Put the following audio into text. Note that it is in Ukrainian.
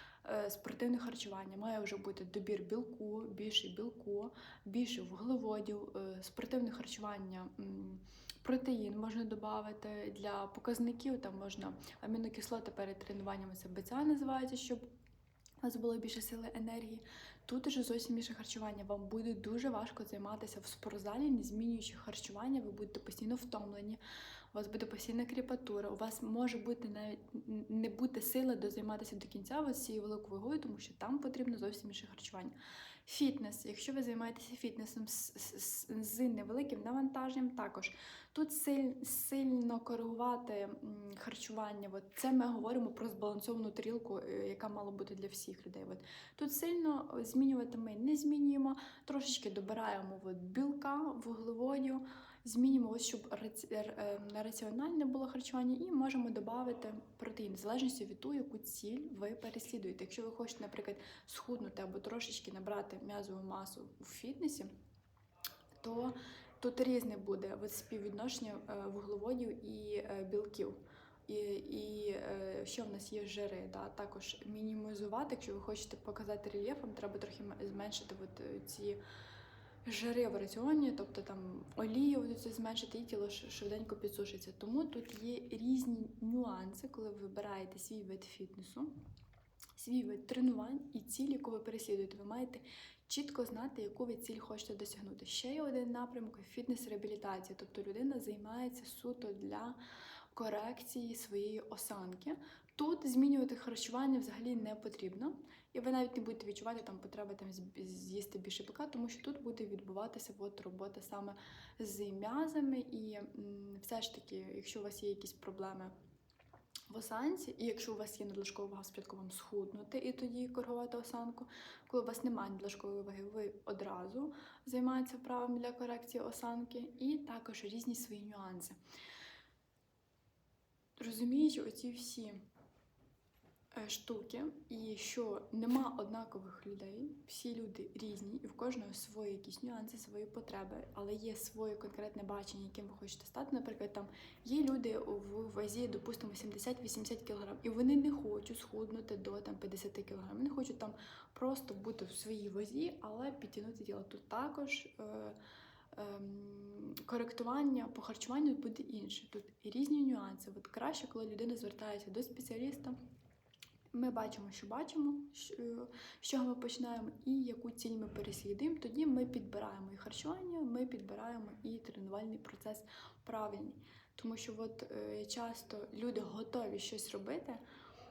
е, спортивне харчування, має вже бути добір білку, більше білку, більше вуглеводів, е, спортивне харчування. Протеїн можна додати для показників, там можна амінокислоти перед тренуванням це БЦА називається, щоб у вас було більше сили енергії. Тут уже зовсім інше харчування. Вам буде дуже важко займатися в спортзалі, не змінюючи харчування, ви будете постійно втомлені, у вас буде постійна кріпатура, у вас може бути навіть не бути сили дозайматися до кінця з цією великою вагою, тому що там потрібно зовсім інше харчування. Фітнес, якщо ви займаєтеся фітнесом з, з, з невеликим навантаженням, також тут силь, сильно коригувати харчування. От це ми говоримо про збалансовану тарілку, е, яка мала бути для всіх людей. От тут сильно змінювати ми не змінюємо, трошечки добираємо от білка, вуглеводів, змінюємо, ось, щоб е, раціональне було харчування, і можемо додати протеїн, в залежності від того, яку ціль ви переслідуєте. Якщо ви хочете, наприклад, схуднути або трошечки набрати м'язову масу у фітнесі, то тут різне буде співвідношення е, вуглеводів і е, білків. І, і що в нас є жири, да? також мінімізувати, якщо ви хочете показати рельєф, вам треба трохи зменшити от ці жири в раціоні, тобто там олію зменшити і тіло швиденько підсушиться. Тому тут є різні нюанси, коли ви вибираєте свій вид фітнесу, свій вид тренувань і ціль, яку ви переслідуєте. Ви маєте чітко знати, яку ви ціль хочете досягнути. Ще є один напрямок фітнес-реабілітація, тобто людина займається суто для корекції своєї осанки. Тут змінювати харчування взагалі не потрібно, і ви навіть не будете відчувати там потреби там з'їсти більше пика, тому що тут буде відбуватися от робота саме з м'язами, і все ж таки, якщо у вас є якісь проблеми в осанці, і якщо у вас є надлишкова вага, спочатку вам схуднути і тоді коригувати осанку. Коли у вас немає надлишкової ваги, ви одразу займаєтеся вправами для корекції осанки, і також різні свої нюанси. Розуміючи оці всі штуки, і що нема однакових людей, всі люди різні, і в кожного свої якісь нюанси, свої потреби, але є своє конкретне бачення, яким ви хочете стати. Наприклад, там є люди в вазі, допустимо, 70-80 кг, і вони не хочуть схуднути до там 50 кг. Вони хочуть там просто бути в своїй вазі, але підтягнути тіло. Тут також. Е- ем, коректування по харчуванню буде інше. Тут різні нюанси. От краще, коли людина звертається до спеціаліста. Ми бачимо, що бачимо, з чого ми починаємо, і яку ціль ми переслідуємо. Тоді ми підбираємо і харчування, ми підбираємо і тренувальний процес правильний. Тому що от, е, часто люди готові щось робити,